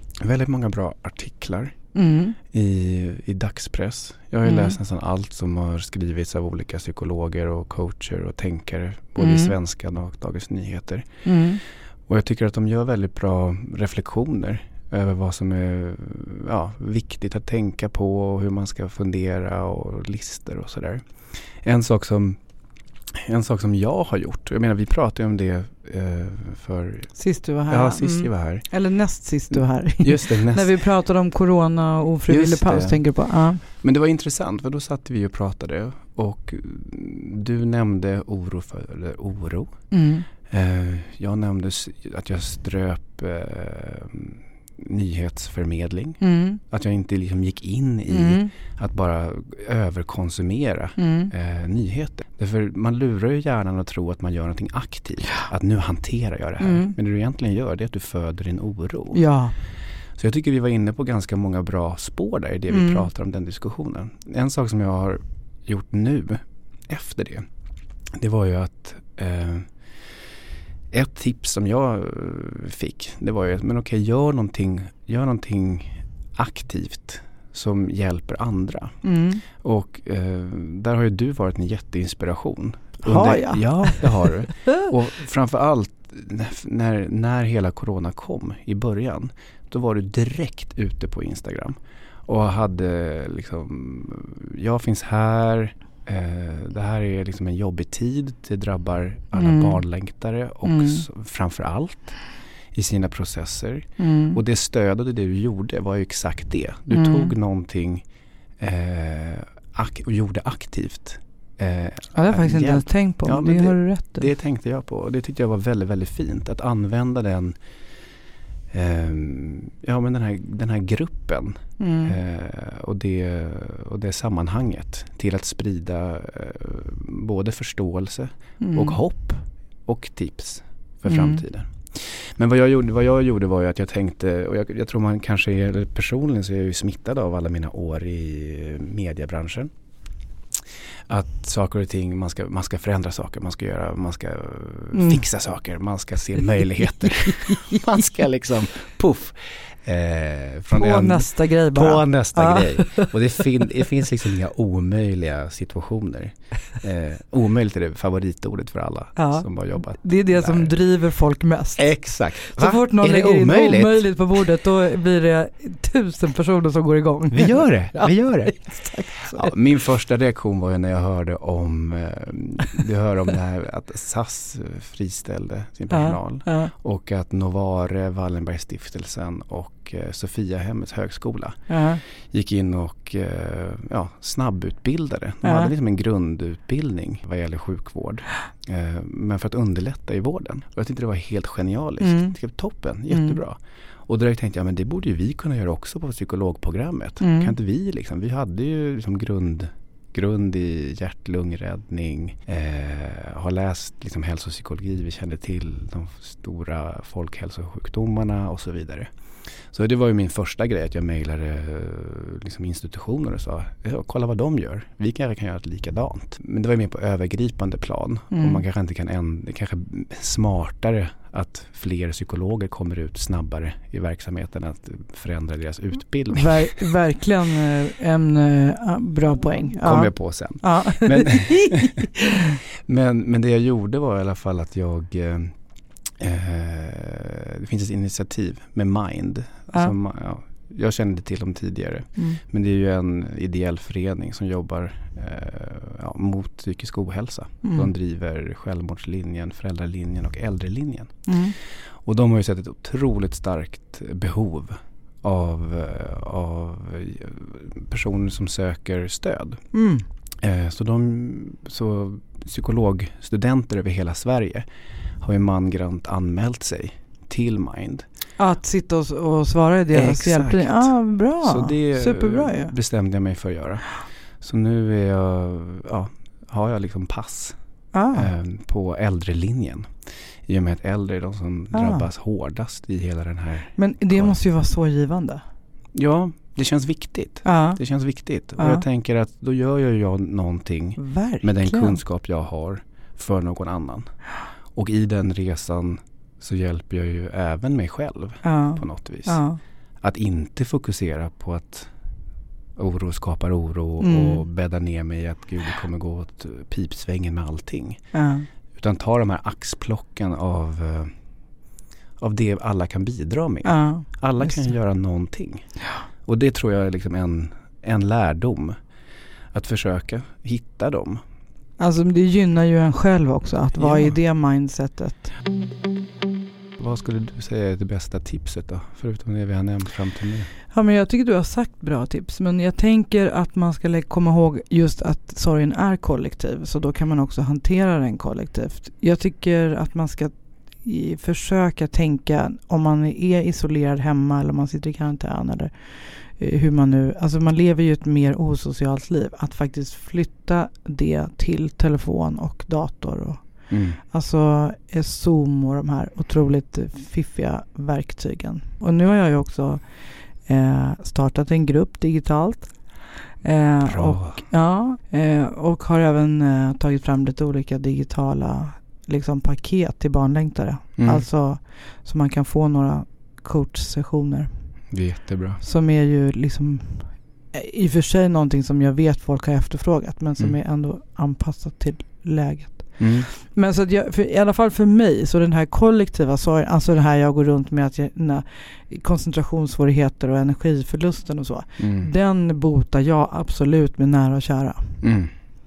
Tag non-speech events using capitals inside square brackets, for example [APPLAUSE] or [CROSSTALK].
väldigt många bra artiklar mm. i, i dagspress. Jag har ju mm. läst nästan allt som har skrivits av olika psykologer och coacher och tänkare, både mm. i Svenskan och Dagens Nyheter. Mm. Och jag tycker att de gör väldigt bra reflektioner över vad som är ja, viktigt att tänka på och hur man ska fundera och listor och sådär. En sak som en sak som jag har gjort, jag menar vi pratade ju om det eh, för... Sist du var här. Ja, sist mm. jag var här. Eller näst sist du var här. [LAUGHS] Just det, näst. När vi pratade om corona och ofrivillig paus, tänker du på? Ja. Men det var intressant, för då satt vi och pratade och du nämnde oro för, eller oro. Mm. Eh, jag nämnde att jag ströp eh, nyhetsförmedling. Mm. Att jag inte liksom gick in i mm. att bara överkonsumera mm. eh, nyheter. Därför man lurar ju hjärnan att tro att man gör någonting aktivt. Att nu hanterar jag det här. Mm. Men det du egentligen gör det är att du föder din oro. Ja. Så jag tycker vi var inne på ganska många bra spår där i det vi mm. pratar om den diskussionen. En sak som jag har gjort nu efter det. Det var ju att eh, ett tips som jag eh, fick det var ju men okej gör någonting, gör någonting aktivt som hjälper andra. Mm. Och eh, där har ju du varit en jätteinspiration. Har jag? Ja, det har du. [LAUGHS] Och framförallt när, när hela corona kom i början. Då var du direkt ute på Instagram. Och hade liksom, jag finns här, det här är liksom en jobbig tid. Det drabbar alla mm. barnlängtare och mm. framför allt i sina processer. Mm. Och det stöd och det du gjorde var ju exakt det. Du mm. tog någonting eh, och gjorde aktivt. Eh, ja, det har jag faktiskt inte ens tänkt på. Ja, det, det har du rätt i. Det tänkte jag på och det tyckte jag var väldigt, väldigt fint. Att använda den ja men den här, den här gruppen mm. eh, och, det, och det sammanhanget till att sprida eh, både förståelse mm. och hopp och tips för mm. framtiden. Men vad jag, gjorde, vad jag gjorde var ju att jag tänkte, och jag, jag tror man kanske är, personligen så är jag ju smittad av alla mina år i mediebranschen att saker och ting, man ska, man ska förändra saker, man ska göra, man ska mm. fixa saker, man ska se möjligheter. [LAUGHS] man ska liksom, puff. Eh, på en, nästa grej bara. På nästa ah. grej. Och det, fin, det, finns liksom inga omöjliga situationer. Eh, omöjligt är det favoritordet för alla ah. som har jobbat. Det är det där. som driver folk mest. Exakt. Så fort någon lägger in omöjligt på bordet då blir det tusen personer som går igång. Vi gör det, vi gör det. Ja, min första reaktion var ju när jag hörde om, eh, du hör om det här att SAS friställde sin personal och att Novare, Wallenbergstiftelsen och och eh, Sofiahemmets högskola. Uh-huh. Gick in och eh, ja, snabbutbildade. De uh-huh. hade liksom en grundutbildning vad gäller sjukvård. Eh, men för att underlätta i vården. Och jag tyckte det var helt genialiskt. Mm. Toppen, jättebra. Mm. Och direkt tänkte jag, men det borde ju vi kunna göra också på psykologprogrammet. Mm. Kan inte vi liksom, vi hade ju liksom grund grund i hjärt-lungräddning, eh, har läst liksom hälsopsykologi, vi kände till de stora folkhälsosjukdomarna och så vidare. Så det var ju min första grej att jag mejlade eh, liksom institutioner och sa kolla vad de gör. Vi kanske kan göra ett likadant. Men det var ju mer på övergripande plan. Mm. Och man kanske inte kan det kanske smartare att fler psykologer kommer ut snabbare i verksamheten att förändra deras utbildning. Ver, verkligen eh, en uh, bra poäng. Kommer ja. jag på sen. Ja. Men, [LAUGHS] men, men, det jag gjorde var i alla fall att jag uh, det finns ett initiativ med Mind Ja. Som, ja, jag kände till dem tidigare. Mm. Men det är ju en ideell förening som jobbar eh, ja, mot psykisk ohälsa. Mm. De driver självmordslinjen, föräldralinjen och äldrelinjen. Mm. Och de har ju sett ett otroligt starkt behov av, eh, av personer som söker stöd. Mm. Eh, så, de, så psykologstudenter över hela Sverige har ju mangrant anmält sig till Mind. Att sitta och, och svara i deras hjälplinje? Ja, ah, bra. Så det Superbra ja. bestämde jag mig för att göra. Så nu är jag, ja, har jag liksom pass ah. eh, på äldrelinjen. I och med att äldre är de som ah. drabbas hårdast i hela den här. Men det måste ju vara så givande. Ja, det känns viktigt. Ja. Det känns viktigt. Och jag tänker att då gör jag, jag någonting Verkligen. med den kunskap jag har för någon annan. Och i den resan så hjälper jag ju även mig själv ja. på något vis. Ja. Att inte fokusera på att oro skapar oro mm. och bäddar ner mig i att gud det kommer gå åt pipsvängen med allting. Ja. Utan ta de här axplocken av, eh, av det alla kan bidra med. alla kan göra någonting. Och det tror jag är liksom en, en lärdom. Att försöka hitta dem. Alltså det gynnar ju en själv också att vara ja. i det mindsetet. Vad skulle du säga är det bästa tipset då? Förutom det vi har nämnt fram till nu. Ja men jag tycker du har sagt bra tips. Men jag tänker att man ska komma ihåg just att sorgen är kollektiv. Så då kan man också hantera den kollektivt. Jag tycker att man ska försöka tänka om man är isolerad hemma eller om man sitter i karantän eller eh, hur man nu, alltså man lever ju ett mer osocialt liv. Att faktiskt flytta det till telefon och dator. Och, mm. Alltså Zoom och de här otroligt fiffiga verktygen. Och nu har jag ju också eh, startat en grupp digitalt. Eh, och, ja, eh, och har även eh, tagit fram lite olika digitala liksom paket till barnlängtare. Mm. Alltså så man kan få några coachsessioner. Det är jättebra. Som är ju liksom i och för sig någonting som jag vet folk har efterfrågat men som mm. är ändå anpassat till läget. Mm. Men så att jag, för, i alla fall för mig, så den här kollektiva sorgen, alltså det här jag går runt med att jag, na, koncentrationssvårigheter och energiförlusten och så. Mm. Den botar jag absolut med nära och kära. Mm.